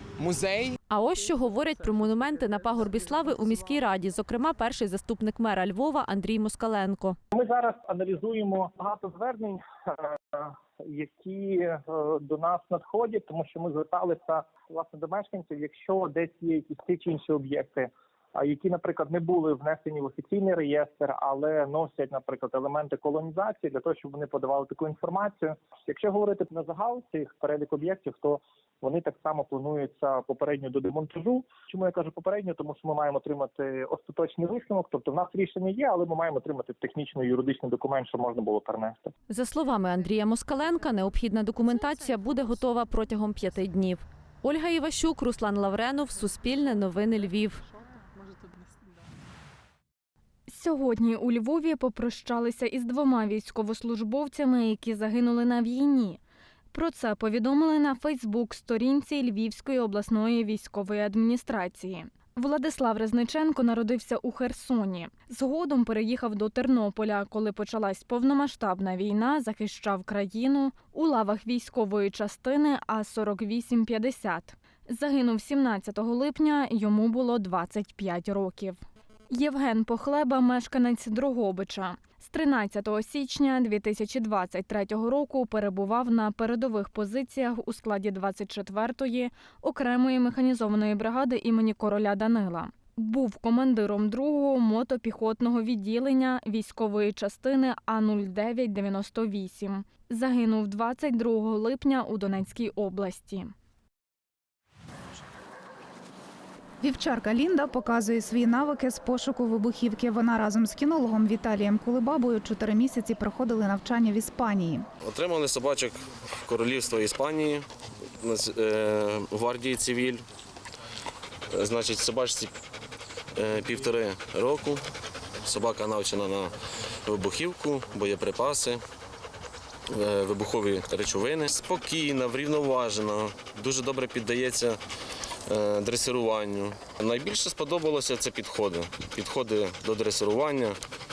музей. А ось що говорять про монументи на пагорбі слави у міській раді, зокрема, перший заступник мера Львова Андрій Москаленко. Ми зараз аналізуємо багато звернень, е, які е, до нас надходять, тому що ми зверталися власне до мешканців, якщо десь є якісь ті чи інші об'єкти, які, наприклад, не були внесені в офіційний реєстр, але носять, наприклад, елементи колонізації для того, щоб вони подавали таку інформацію. Якщо говорити на загал цих перелік об'єктів, то вони так само плануються попередньо до демонтажу. Чому я кажу попередньо? Тому що ми маємо отримати остаточний висновок. Тобто, в нас рішення є, але ми маємо отримати технічний юридичний документ, що можна було перенести. За словами Андрія Москаленка, необхідна документація буде готова протягом п'яти днів. Ольга Іващук, Руслан Лавренов, Суспільне новини Львів. Сьогодні у Львові попрощалися із двома військовослужбовцями, які загинули на війні. Про це повідомили на Фейсбук-сторінці Львівської обласної військової адміністрації. Владислав Резниченко народився у Херсоні. Згодом переїхав до Тернополя, коли почалась повномасштабна війна, захищав країну у лавах військової частини А-4850. Загинув 17 липня, йому було 25 років. Євген Похлеба, мешканець Дрогобича. З 13 січня 2023 року перебував на передових позиціях у складі 24-ї окремої механізованої бригади імені короля Данила. Був командиром другого мотопіхотного відділення військової частини А-0998. Загинув 22 липня у Донецькій області. Вівчарка Лінда показує свої навики з пошуку вибухівки. Вона разом з кінологом Віталієм Кулебабою чотири місяці проходили навчання в Іспанії. Отримали собачок Королівства Іспанії е, гвардії цивіль. Значить, собачці е, півтори року. Собака навчена на вибухівку, боєприпаси. е, вибухові речовини. Спокійна, врівноважена, дуже добре піддається дресируванню. Найбільше сподобалося це підходи. Підходи до дресирування,